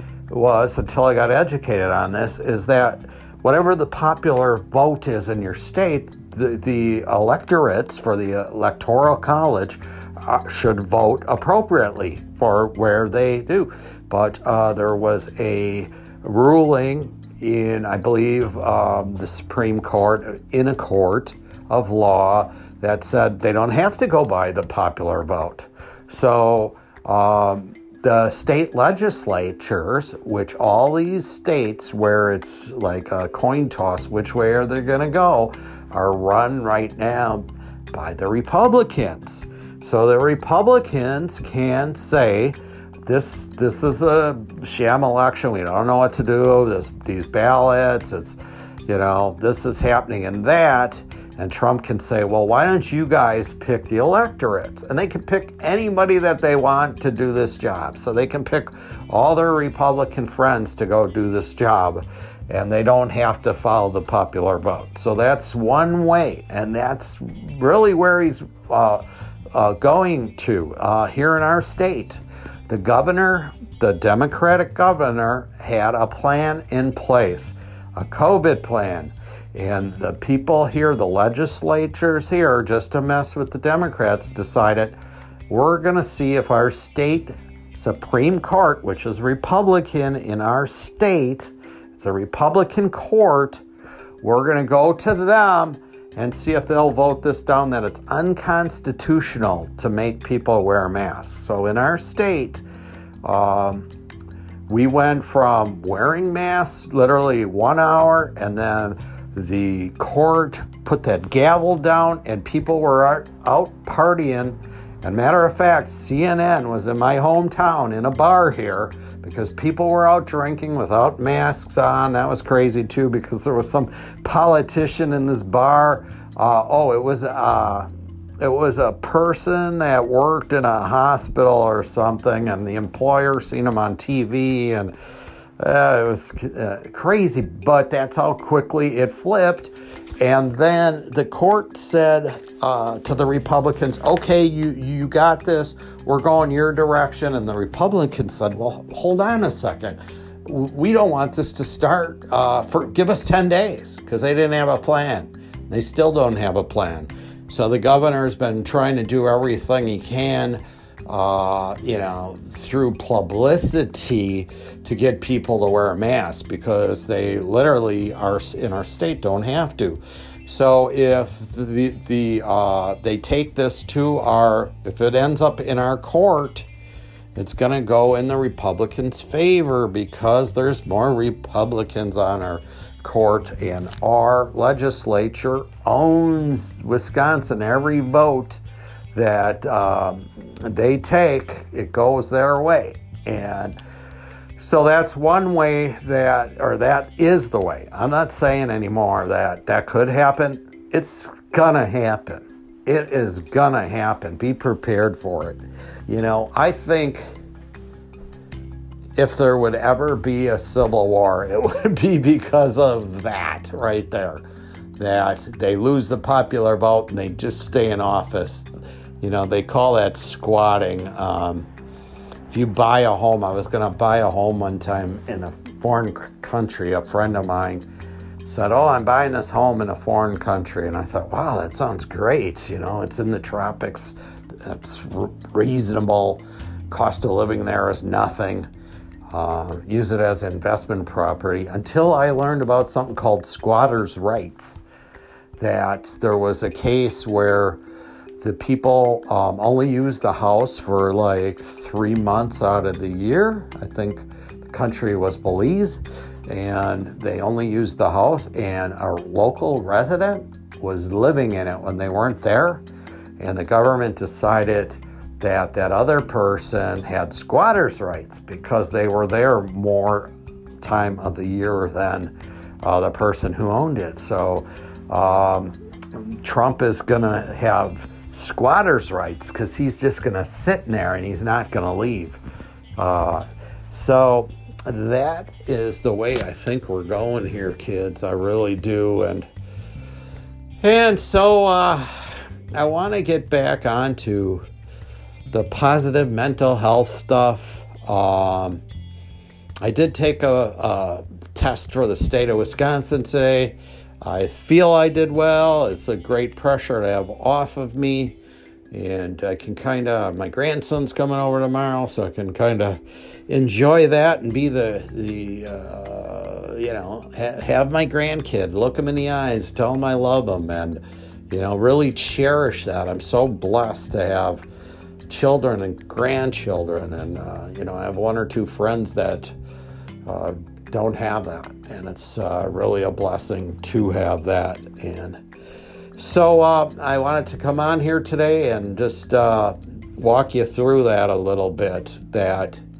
was until I got educated on this, is that whatever the popular vote is in your state, the, the electorates for the electoral college uh, should vote appropriately for where they do. But uh, there was a ruling in, I believe, um, the Supreme Court, in a court of law, that said they don't have to go by the popular vote. So um, the state legislatures, which all these states where it's like a coin toss, which way are they going to go, are run right now by the Republicans. So the Republicans can say, this this is a sham election. We don't know what to do. This these ballots. It's you know this is happening and that. And Trump can say, well, why don't you guys pick the electorates? And they can pick anybody that they want to do this job. So they can pick all their Republican friends to go do this job. And they don't have to follow the popular vote. So that's one way. And that's really where he's uh, uh, going to uh, here in our state. The governor, the Democratic governor, had a plan in place, a COVID plan and the people here, the legislatures here, just to mess with the Democrats, decided we're going to see if our state Supreme Court, which is Republican in our state, it's a Republican court, we're going to go to them and see if they'll vote this down that it's unconstitutional to make people wear masks. So in our state, um, we went from wearing masks literally one hour and then the court put that gavel down and people were out partying and matter of fact, CNN was in my hometown in a bar here because people were out drinking without masks on. That was crazy too because there was some politician in this bar. Uh, oh, it was uh, it was a person that worked in a hospital or something, and the employer seen him on TV, and uh, it was uh, crazy. But that's how quickly it flipped and then the court said uh, to the Republicans, okay, you, you got this, we're going your direction. And the Republicans said, well, hold on a second. We don't want this to start uh, for, give us 10 days because they didn't have a plan. They still don't have a plan. So the governor's been trying to do everything he can uh, you know, through publicity to get people to wear a mask because they literally are in our state don't have to. So if the the uh, they take this to our if it ends up in our court, it's going to go in the Republicans' favor because there's more Republicans on our court and our legislature owns Wisconsin. Every vote that um, they take, it goes their way. And so that's one way that, or that is the way. I'm not saying anymore that that could happen. It's gonna happen. It is gonna happen. Be prepared for it. You know, I think if there would ever be a civil war, it would be because of that right there. That they lose the popular vote and they just stay in office. You know, they call that squatting. Um, if you buy a home, I was going to buy a home one time in a foreign country. A friend of mine said, Oh, I'm buying this home in a foreign country. And I thought, wow, that sounds great. You know, it's in the tropics, it's reasonable. Cost of living there is nothing. Uh, use it as investment property until I learned about something called squatters' rights. That there was a case where the people um, only use the house for like three months out of the year. I think the country was Belize, and they only used the house, and a local resident was living in it when they weren't there. And the government decided that that other person had squatters' rights because they were there more time of the year than uh, the person who owned it. So um, Trump is going to have squatters' rights because he's just going to sit there and he's not going to leave. Uh, so that is the way I think we're going here, kids. I really do, and and so uh, I want to get back onto the positive mental health stuff. Um, I did take a, a test for the state of Wisconsin today. I feel I did well. It's a great pressure to have off of me. And I can kind of, my grandson's coming over tomorrow, so I can kind of enjoy that and be the, the uh, you know, ha- have my grandkid, look him in the eyes, tell him I love him, and, you know, really cherish that. I'm so blessed to have children and grandchildren. And, uh, you know, I have one or two friends that uh, don't have that. And it's uh, really a blessing to have that. And so uh, I wanted to come on here today and just uh, walk you through that a little bit. That